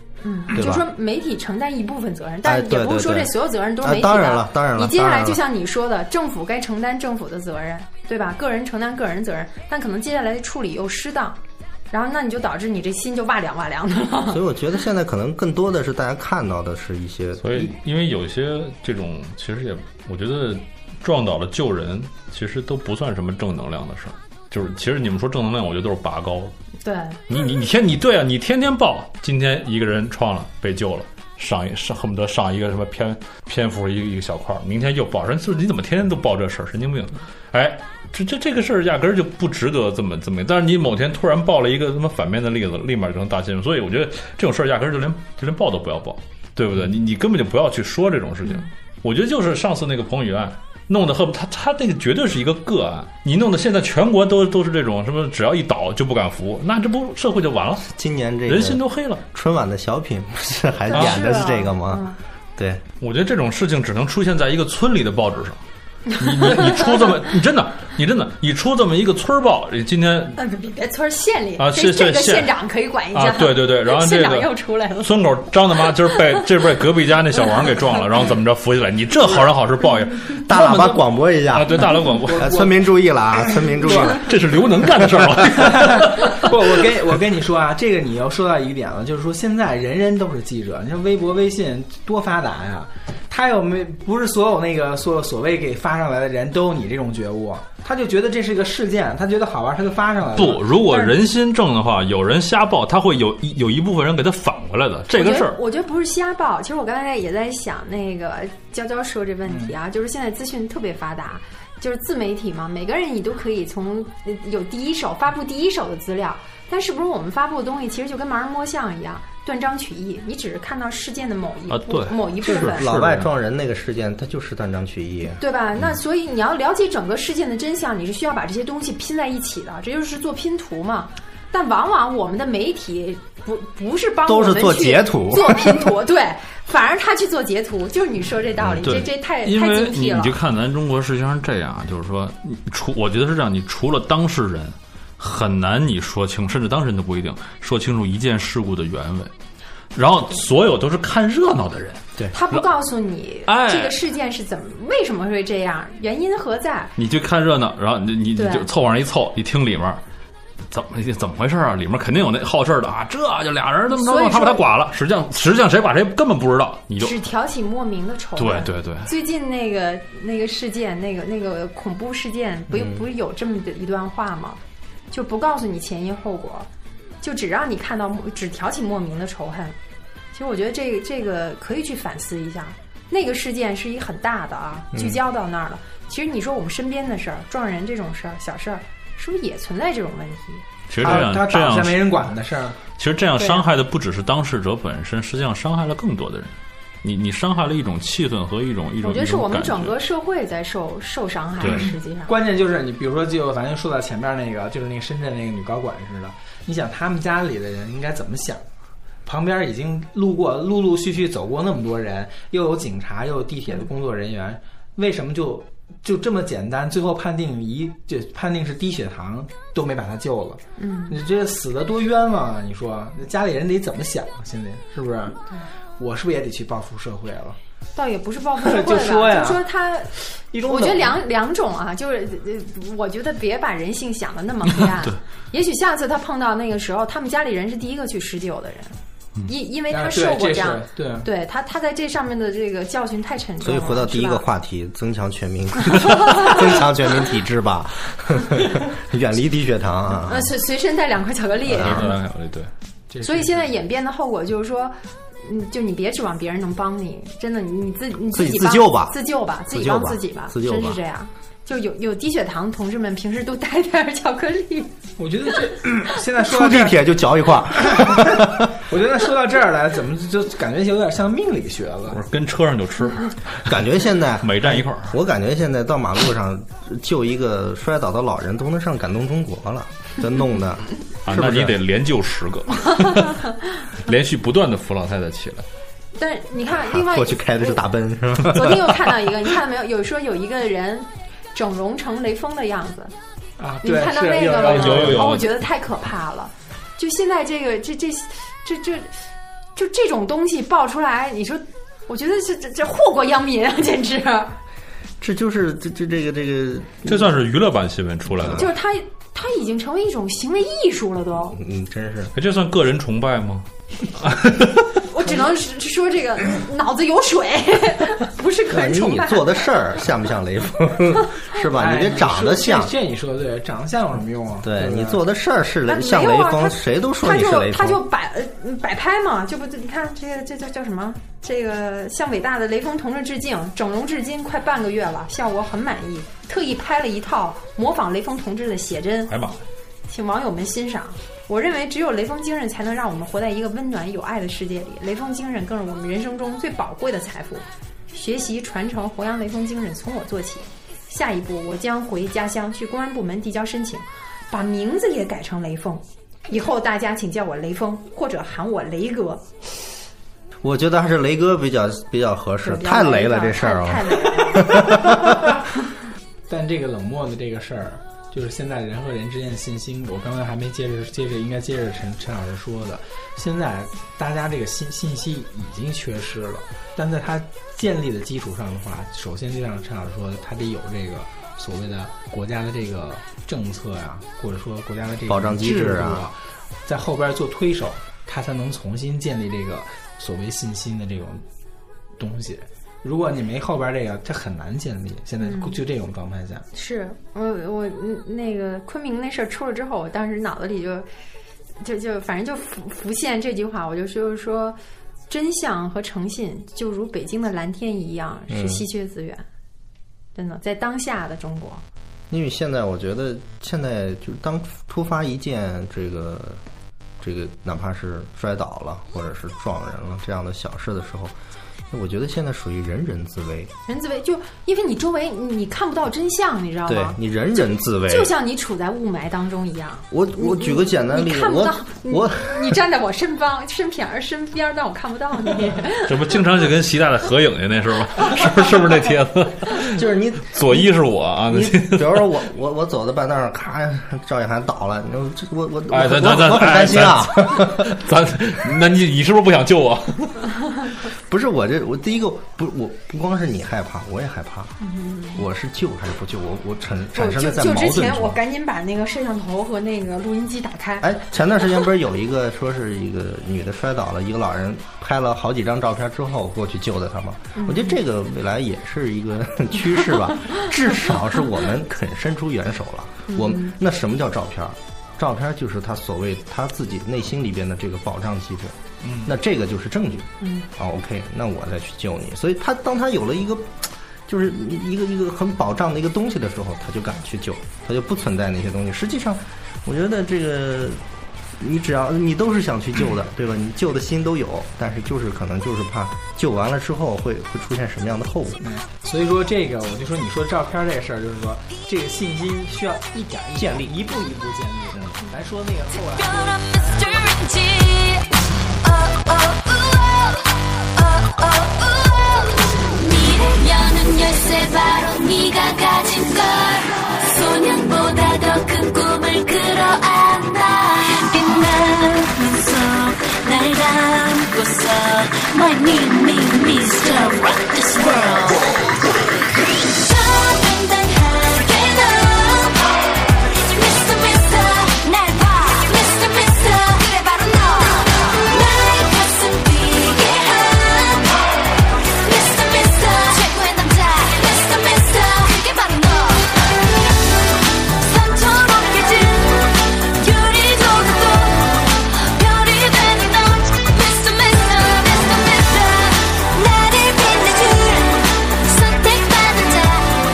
嗯，对就吧说媒体承担一部分责任，哎但对也不对是说对这所有责任都是啊媒体的。当然了当然了你接下当然来了就像你说的，政府该承担政府的责任，对吧？个人承担个人责任，但可能接下来的处理又失当，然后那你就导致你这心就哇凉哇凉的了。 所以我觉得现在可能更多的是大家看到的是一些，所以，因为有些这种，其实也，我觉得撞倒了救人，其实都不算什么正能量的事儿。就是，其实你们说正能量，我觉得都是拔高。对，哎你你你天，你对啊，你天天报，今天一个人撞了，被救了。上一上恨不得上一个什么篇篇幅一个一个小块儿，明天又报，人就是你怎么天天都报这事儿，神经病！哎，这这这个事儿压根儿就不值得这么这么。但是你某天突然报了一个他妈反面的例子，立马就成大新闻。所以我觉得这种事儿压根儿就连就连报都不要报，对不对？你你根本就不要去说这种事情。我觉得就是上次那个彭宇案。弄得恨不他他那个绝对是一个个案，你弄得现在全国都都是这种什么，只要一倒就不敢服，那这不社会就完了，今年这人心个都黑了。春晚的小品不是还啊演的是这个是吗啊？对，我觉得这种事情只能出现在一个村里的报纸上。你你你出这么，你真的你真的你出这么一个村儿报，今天呃，别别村儿县里，啊这县这个县县长可以管一下。啊，对 对对，然后这县长又个出来了。村口张大妈今儿被这被隔壁家那小王给撞了，然后怎么着扶起来？你这好人好事报应， 大喇叭广播一啊，下，对大老广播， 哎村民注意了啊，村民注意 了。这是刘能干的事儿吗？ 不，我跟我跟你说啊，这个你要说到一个点了，就是说现在人人都是记者，你说微博、微信多发达呀，他又没不是所有那个所所谓给发上来的人都有你这种觉悟，他就觉得这是一个事件，他觉得好玩，他就发上来了。不，如果人心正的话，有人瞎报，他会有一有一部分人给他反过来的。这个事儿，我觉得，我觉得不是瞎报。其实我刚才也在想，那个娇娇说这问题嗯啊，就是现在资讯特别发达，就是自媒体嘛，每个人你都可以从呃有第一手发布第一手的资料。但是不是我们发布的东西，其实就跟盲人摸象一样，断章取义？你只是看到事件的某一啊部、对某一部是分是，老外撞人那个事件，它就是断章取义。对吧？那所以你要了解整个事件的真相，你是需要把这些东西拼在一起的，这就是做拼图嘛。但往往我们的媒体不不是帮都是我们做去截图做拼图， 对，反而他去做截图，就是你说这道理，嗯这对这太太因为精你辟了你就。看咱中国实际上是这样啊，就是说，你除我觉得是这样，你除了当事人，很难你说清，甚至当事人都不一定说清楚一件事物的原委。然后所有都是看热闹的人，他不告诉你哎这个事件是怎么为什么会这样，原因何在？你去看热闹，然后你你你对就凑往上一凑，一听里面儿怎么怎么回事啊？里面肯定有那好事儿的啊，这就俩人这么所以着，他把说他剐了，实际上实际上谁把谁根本不知道，你就只挑起莫名的仇对恨。对对，最近那个那个事件，那个那个恐怖事件，不不是有这么的一段话吗？就不告诉你前因后果，就只让你看到，只挑起莫名的仇恨。其实我觉得这个这个可以去反思一下。那个事件是一很大的啊，聚焦到那儿了。其实你说我们身边的事儿，撞人这种事儿、小事儿，是不是也存在这种问题？其实这他样啊他这倒样下没人管的事儿，其实这样对啊伤害的不只是当事者本身，实际上伤害了更多的人。你你伤害了一种气氛和一种一种，我觉得一是种我们感觉整个社会在受受伤害对，实际上。关键就是你，比如说，就咱就说到前面那个，就是那个深圳那个女高管似的，你想他们家里的人应该怎么想？旁边已经路过，陆陆续续走过那么多人，又有警察，又有地铁的工作人员，为什么就就这么简单？最后判定一就判定是低血糖，都没把他救了。嗯，你这死的多冤枉啊！你说那家里人得怎么想啊？心里是不是？嗯我是不是也得去报复社会了？倒也不是报复社会就吧，说呀就说他一，种我觉得冷两两种啊，就是呃我觉得别把人性想的那么黑暗。 也许下次他碰到那个时候，他们家里人是第一个去施救的人，嗯因因为啊他对受过这这样，是对对他他在这上面的这个教训太沉重所了。以回到第一嗯是个吧，话题，增强全民， 增强全民体质吧， 远离低血糖啊呃，。随随身带两块巧克力。嗯对对，这所以是现在演变的后果就是说，嗯，就你别指望别人能帮你，真的，你你自你自己己自帮救吧自救吧，自己自救帮吧自己吧，自救吧真是这样。就有有低血糖同志们平时都带点儿 巧克力，我觉得 这现在说出到这地儿铁就嚼一块儿，我觉得说到这儿来，怎么就感觉有点像命理学我了？说跟车上 就吃，感觉现在，每站一块儿。我感觉现在 到马路上救一个摔倒的老人，都能上感动中国了，这弄的啊，是不那是你得连救十个， 连续不断的扶老太太起来。但是你看，另外 过去开的是大奔，是 吧？ 昨天又看到一个，你看到没有？有说有一个人整容成雷锋的样子，啊，你对，看到是啊那有个了吗？有有有哦，我觉得太可怕了。就现在这个这这这这就这种东西爆出来，你说，我觉得是这这祸国殃民啊，简 直！这就是这这这个这个，这算是娱乐版新闻出来的吧就是他他已经成为一种行为艺术了都。嗯，真 是哎这算个人崇拜吗？我只能是说 这个脑子有水， 不是个等人于崇你拜。做的事儿像不像雷锋， 是吧？哎你这长得你，像说这这你说的对，长得像有什么用啊？对不你做的事儿是那雷像没雷有啊锋，他谁都说他你是就雷他就锋。摆呃摆拍嘛，这不就你看这个这叫叫什么？这个向伟大的雷锋同志致敬，整容至今快半个月了，效果很满意，特意拍了一套模仿雷锋同志的写真，哎呀妈，请网友们欣赏。我认为只有雷锋精神才能让我们活在一个温暖有爱的世界里，雷锋精神更是我们人生中最宝贵的财富。学习传承弘扬雷锋精神，从我做起。下一步，我将回家乡去公安部门递交申请，把名字也改成雷锋。以后大家请叫我雷锋，或者喊我雷哥。我觉得还是雷哥比较比较合适，比较太雷雷了吧这事儿太太啊！雷了。但这个冷漠的这个事儿，就是现在人和人之间的信心，我刚才还没接着接着，应该接着陈陈老师说的，现在大家这个信信息已经缺失了，但在它建立的基础上的话，首先就像陈老师说的，它得有这个所谓的国家的这个政策呀、或者说国家的这个保障机制啊制度啊，在后边做推手，它才能重新建立这个所谓信心的这种东西。如果你没后边这个，它很难建立。现在就这种状态下，是我我嗯那个昆明那事儿出了之后，我当时脑子里就就就反正就浮浮现这句话，我就就是说，真相和诚信就如北京的蓝天一样，嗯是稀缺资源。真的，在当下的中国，因为现在我觉得，现在就是当突发一件这个这个，哪怕是摔倒了或者是撞人了这样的小事的时候，我觉得现在属于人人自危，人自危，就因为你周围你你看不到真相，你知道对吗？你人人自危。啊就像你处在雾霾当中一样。我我举个简单你例子，看不我到， 我你站在我身帮身边儿身边儿，但我看不到 你。这不经常就跟习大大合影去那是吧？ 是不是是不是那帖子？ 就是 你左一是我啊，你比如说我我我走到半道上，咔，赵雅涵倒了，你说这我我我哎咱咱咱我我很担心啊！咱那你你是不是不想救我？不是我这我第一个不我不光是你害怕，我也害怕，我是救还是不救？我我产我产嗯生就了在就之矛盾前，我中。赶紧把那个摄像头和那个录音机打开。哎，前段时间不是有一个说是一个女的摔倒了，一个老人拍了好几张照片之后过去救的她吗？我觉得这个未来也是一个 趋势吧，至少是我们肯伸出援手了。我们那什么叫照片儿？照片儿就是他所谓他自己内心里边的这个保障机制。嗯，那这个就是证据。嗯，啊，OK，那我再去救你。所以他当他有了一个。就是一个一个很保障的一个东西的时候，他就敢去救，他就不存在那些东西。实际上，我觉得这个你只要你都是想去救的，对吧？你救的心都有，但是就是可能就是怕救完了之后会会出现什么样的后果。所以说这个，我就说你说照片这事儿，就是说这个信心需要一点一建立，一步一步建立。咱说那个后来。Oh, 미래여는 열쇠 바로 네가 가진 걸 소년보